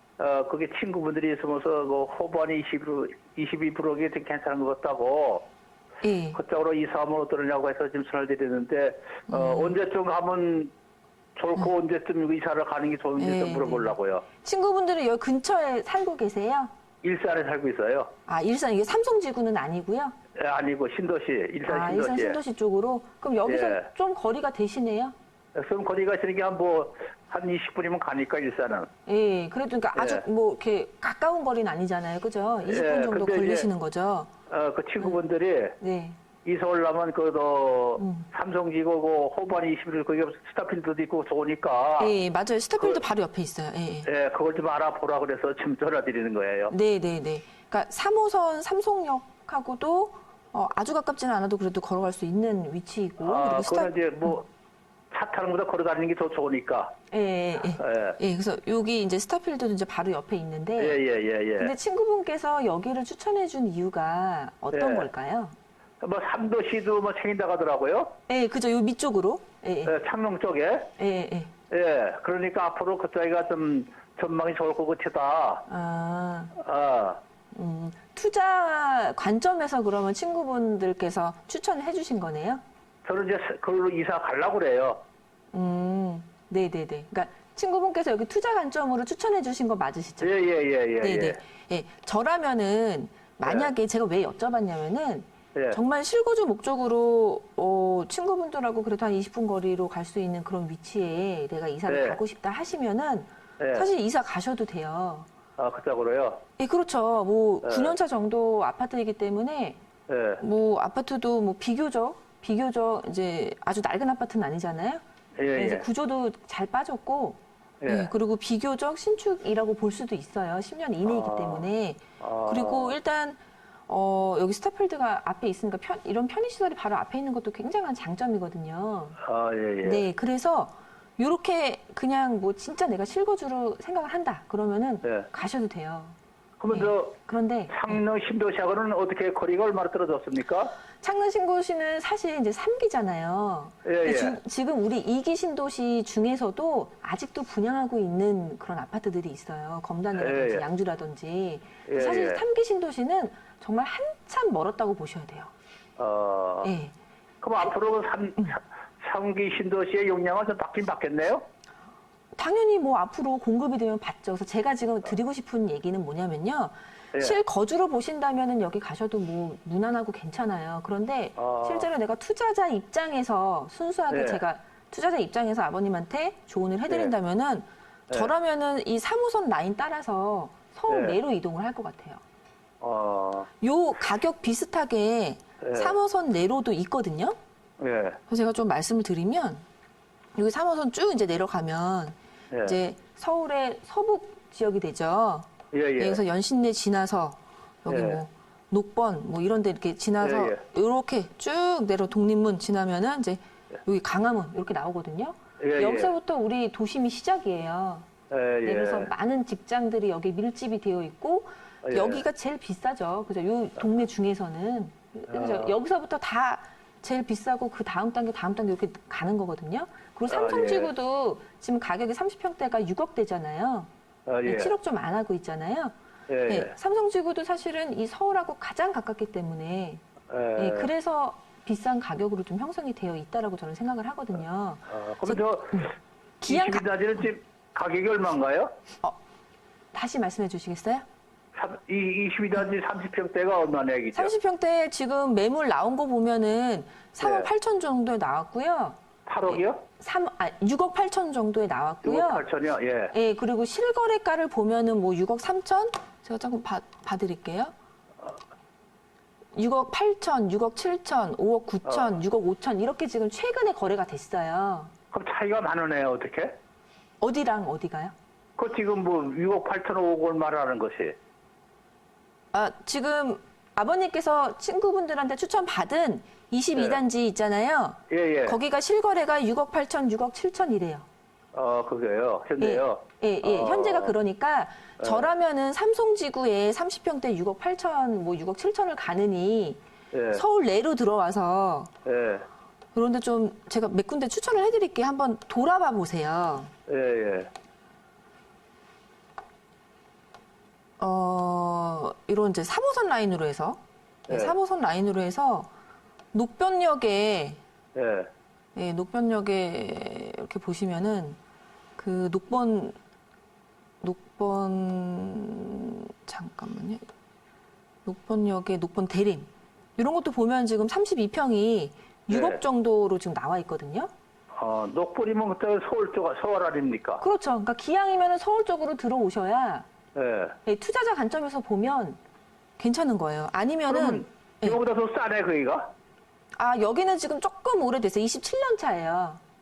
어, 거기 친구분들이 있으면서 그 호반이 22% 22%게 되게 괜찮은 것 같다고 예. 그쪽으로 이사하면 어떠냐고 해서 지금 전화를 드리는데 어, 음. 언제쯤 가면 좋고 언제쯤 이사를 가는 게 좋은지 네, 좀 물어보려고요. 친구분들은 여기 근처에 살고 계세요? 일산에 살고 있어요. 아, 일산, 이게 삼성지구는 아니고요? 예, 아니고 신도시, 일산 아, 신도시. 일산 신도시 쪽으로? 그럼 여기서 예. 좀 거리가 되시네요? 그럼 거리가 있으니까 뭐, 한 20분이면 가니까, 일산은. 예, 그래도 그러니까 아주 예. 뭐 이렇게 가까운 거리는 아니잖아요. 그죠? 20분 예, 정도 근데 이제- 걸리시는 거죠? 어, 그 친구분들이 네. 이사 올라면 그도 음. 삼성지구고 호반이 21, 거기 스타필드도 있고 좋으니까, 예, 맞아요. 스타필드 그- 바로 옆에 있어요. 예, 예. 예, 그걸 좀 알아보라 그래서 지금 전화 드리는 거예요. 네, 네, 네. 그러니까 3호선 삼성역하고도 어, 아주 가깝지는 않아도 그래도 걸어갈 수 있는 위치이고 아, 그리고 스타 이제 뭐, 차 타는 것보다 걸어 다니는 게 더 좋으니까. 예, 예, 예. 예, 예, 그래서 여기 이제 스타필드도 이제 바로 옆에 예, 있는데 예, 예. 예. 근데 친구분께서 여기를 추천해 준 이유가 어떤 예. 걸까요? 뭐, 삼도시도 뭐 생긴다 하더라고요. 예, 그죠. 요 밑쪽으로. 예, 예. 예, 창릉 쪽에. 예, 예, 예. 예, 그러니까 앞으로 그쪽이가 좀 전망이 좋을 것 같다. 아, 아, 음, 투자 관점에서 그러면 친구분들께서 추천을 해 주신 거네요? 저는 이제 그걸로 이사 가려고 그래요. 음, 네, 네, 네. 그러니까 친구분께서 여기 투자 관점으로 추천해 주신 거 맞으시죠? 예, 예, 예, 예. 네 네. 예. 예, 저라면은 만약에 제가 왜 여쭤봤냐면은 예. 정말 실거주 목적으로 어, 친구분들하고 그래도 한 20분 거리로 갈 수 있는 그런 위치에 내가 이사를 네. 가고 싶다 하시면은 예. 사실 이사 가셔도 돼요. 아, 그쪽으로요? 예, 그렇죠. 뭐 네. 9년차 정도 아파트이기 때문에 예. 뭐 아파트도 뭐 비교적 비교적 이제 아주 낡은 아파트는 아니잖아요. 예, 그래서 예. 구조도 잘 빠졌고 예. 예, 그리고 비교적 신축이라고 볼 수도 있어요. 10년 이내이기 아. 때문에. 아. 그리고 일단 어, 여기 스타필드가 앞에 있으니까 편- 이런 편의시설이 바로 앞에 있는 것도 굉장한 장점이거든요. 아, 예, 예. 네, 그래서 이렇게 그냥 뭐 진짜 내가 실거주로 생각을 한다. 그러면은 네. 가셔도 돼요. 그러면 네. 저 그런데 창릉 신도시하고는 어떻게 거리가 얼마나 떨어졌습니까? 창릉 신도시는 사실 이제 3기잖아요. 예, 예. 지금 우리 2기 신도시 중에서도 아직도 분양하고 있는 그런 아파트들이 있어요. 검단이라든지 예, 예. 양주라든지. 예, 사실 예. 3기 신도시는 정말 한참 멀었다고 보셔야 돼요. 어, 예. 그럼 앞으로 삼, 삼기 신도시의 용량은 좀 바뀐 바뀌었네요? 당연히 뭐 앞으로 공급이 되면 받죠. 그래서 제가 지금 드리고 싶은 얘기는 뭐냐면요. 예. 실거주로 보신다면은 여기 가셔도 뭐 무난하고 괜찮아요. 그런데 아. 실제로 내가 투자자 입장에서 순수하게 네. 제가 투자자 입장에서 아버님한테 조언을 해드린다면은 네. 저라면은 이 3호선 라인 따라서 서울 네. 내로 이동을 할 것 같아요. 어, 요 가격 비슷하게 네. 3호선 내로도 있거든요. 예. 그래서 제가 좀 말씀을 드리면 여기 3호선 쭉 이제 내려가면 예. 이제 서울의 서북 지역이 되죠. 예, 예. 여기서 연신내 지나서 여기 예. 뭐 녹번 뭐 이런 데 이렇게 지나서 예, 이렇게 쭉 내려 독립문 지나면은 이제 여기 강화문 이렇게 나오거든요. 예, 예. 여기서부터 우리 도심이 시작이에요. 예, 네, 예. 그래서 많은 직장들이 여기 밀집이 되어 있고 예. 여기가 제일 비싸죠. 그죠? 요 동네 중에서는 그죠? 아. 여기서부터 다 제일 비싸고 그 다음 단계 다음 단계 이렇게 가는 거거든요. 그리고 아, 삼성지구도 지금 가격이 30평대가 6억 대잖아요. 아, 예. 7억 좀 안 하고 있잖아요. 예, 네, 예. 삼성지구도 사실은 이 서울하고 가장 가깝기 때문에 예. 네, 그래서 비싼 가격으로 좀 형성이 되어 있다라고 저는 생각을 하거든요. 아, 그럼 저 기양 가, 22단지는 지금 가격이 얼마인가요? 다시 말씀해 주시겠어요? 삼- 이 22단지 30평대가 얼마나 얘기죠? 30평대 지금 매물 나온 거 보면은 3억 네. 8천 정도에 나왔고요. 8억이요? 3, 아, 6억 8천 정도에 6억 나왔고요. 8천이요? 예. 예, 그리고 실거래가를 보면은 뭐 6억 3천? 제가 조금 봐, 봐드릴게요. 6억 8천, 6억 7천, 5억 9천, 6억 5천 이렇게 지금 최근에 거래가 됐어요. 그럼 차이가 많으네요, 어떻게? 어디랑 어디가요? 그 지금 뭐 6억 8천 5억 얼마라는 것이. 아, 지금 아버님께서 친구분들한테 추천받은 22단지 있잖아요. 예, 예. 거기가 실거래가 6억 8천, 6억 7천이래요. 어, 그게요. 현재요. 예, 예. 어. 현재가 그러니까 저라면은 삼성지구에 30평대 6억 8천, 뭐 6억 7천을 가느니 예. 서울 내로 들어와서 예. 그런데 좀 제가 몇 군데 추천을 해드릴게요. 한번 돌아봐 보세요. 예, 예. 어, 이런 이제 3호선 라인으로 해서, 네, 네. 3호선 라인으로 해서 녹변역에, 예. 예, 녹변역에 이렇게 보시면은 그 녹번, 녹번, 잠깐만요. 녹번역에 녹번 대림. 이런 것도 보면 지금 32평이 6억 네. 정도로 지금 나와 있거든요. 어, 녹불이면 그때 서울 쪽, 서울 아닙니까? 그렇죠. 그러니까 기왕이면 서울 쪽으로 들어오셔야 예. 예, 투자자 관점에서 보면 괜찮은 거예요. 아니면은 그러면 예. 이거보다 더 싸네, 거기가? 아 여기는 지금 조금 오래됐어요. 27년 차예요.